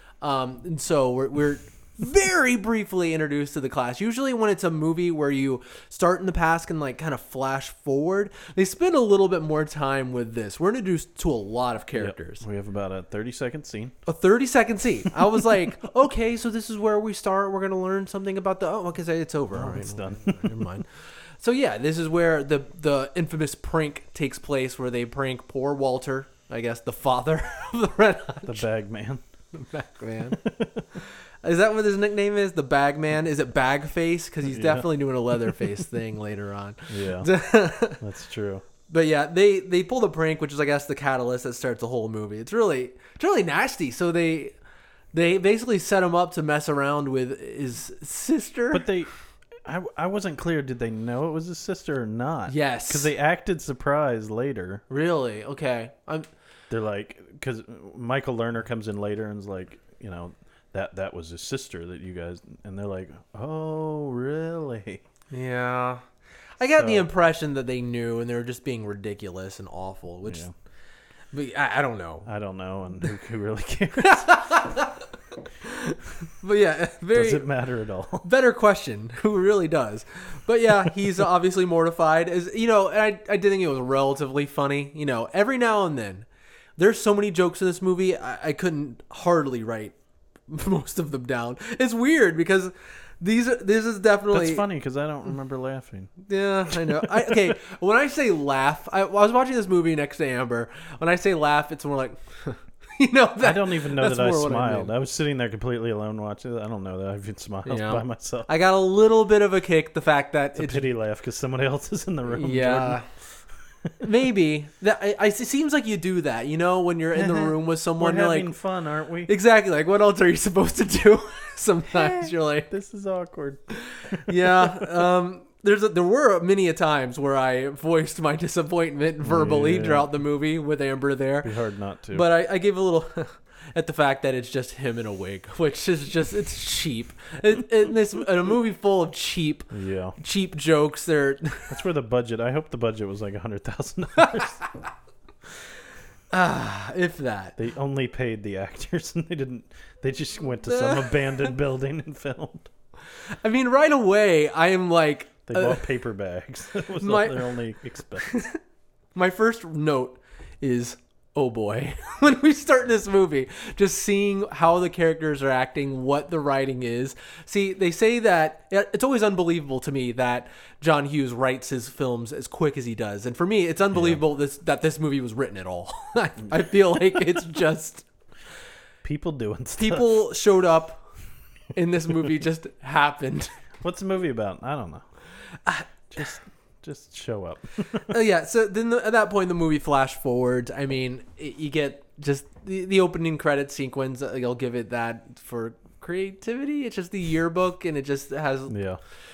um, and so we're, we're very briefly introduced to the class. Usually, when it's a movie where you start in the past and like kind of flash forward, they spend a little bit more time with this. We're introduced to a lot of characters We have about a thirty second scene. a 30 second scene. I was like, okay, so this is where we start. We're going to learn something about the. Oh, because it's over. All right, it's well, done. Never mind. So, yeah, this is where the, the infamous prank takes place where they prank poor Walter, I guess, the father of the Red Hot The bag man. Bag Man. is that what his nickname is? The Bag Man? Is it Bag Face? Because he's Yeah. definitely doing a leather face thing later on. Yeah, that's true. But yeah, they they pull the prank, which is I guess the catalyst that starts the whole movie. It's really it's really nasty. So they they basically set him up to mess around with his sister. But they, I, I wasn't clear. Did they know it was his sister or not? Yes. because they acted surprised later. really, okay, I'm They're like, because Michael Lerner comes in later and is like, you know, that that was his sister that you guys, and they're like, oh really? yeah. I got the So- impression that they knew and they were just being ridiculous and awful, which Yeah. but I, I don't know. I don't know, and who, who really cares? But yeah, very Does it matter at all? better question who really does but yeah he's obviously mortified as you know and I, I did think it was relatively funny you know every now and then there's so many jokes in this movie i, I couldn't hardly write most of them down it's weird because these are this is definitely That's funny because I don't remember laughing. yeah, I know. I, okay, when I say laugh, I, I was watching this movie next to Amber. When I say laugh, it's more like, you know, that, I don't even know that's that I more what mean. smiled. I, was sitting there completely alone watching it. I don't know that I even smiled Yeah. by myself. I got a little bit of a kick the fact that It's it a pity laugh because somebody else is in the room. Yeah. Maybe that I, I- it seems like you do that, you know, when you're in the room with We're someone, you're having like, fun, aren't we? exactly, like what else are you supposed to do? Sometimes you're like, This is awkward. yeah. Um, there's a, there were many a times where I voiced my disappointment verbally Yeah. throughout the movie with Amber there, Be hard not to. but I, I gave a little. at the fact that it's just him in a wig, which is just it's cheap. It, in this in a movie full of cheap Yeah, cheap jokes, they're that's where the budget. I hope the budget was like a hundred thousand dollars. ah if that. They only paid the actors, and they didn't. They just went to some abandoned building and filmed. I mean, right away I am like They uh, bought paper bags. That was my- all their only expense. my first note is oh boy when we start this movie just seeing how the characters are acting what the writing is see they say that it's always unbelievable to me that john hughes writes his films as quick as he does and for me it's unbelievable this, that this movie was written at all I, I feel like it's just People doing stuff. people showed up in this movie just happened What's the movie about? I don't know. Just, just show up. Uh, yeah. So then the, at that point, the movie flash forwards. I mean, it, you get just the, the opening credit sequence. uh, You'll give it that for creativity. It's just the yearbook, and it just has Yeah.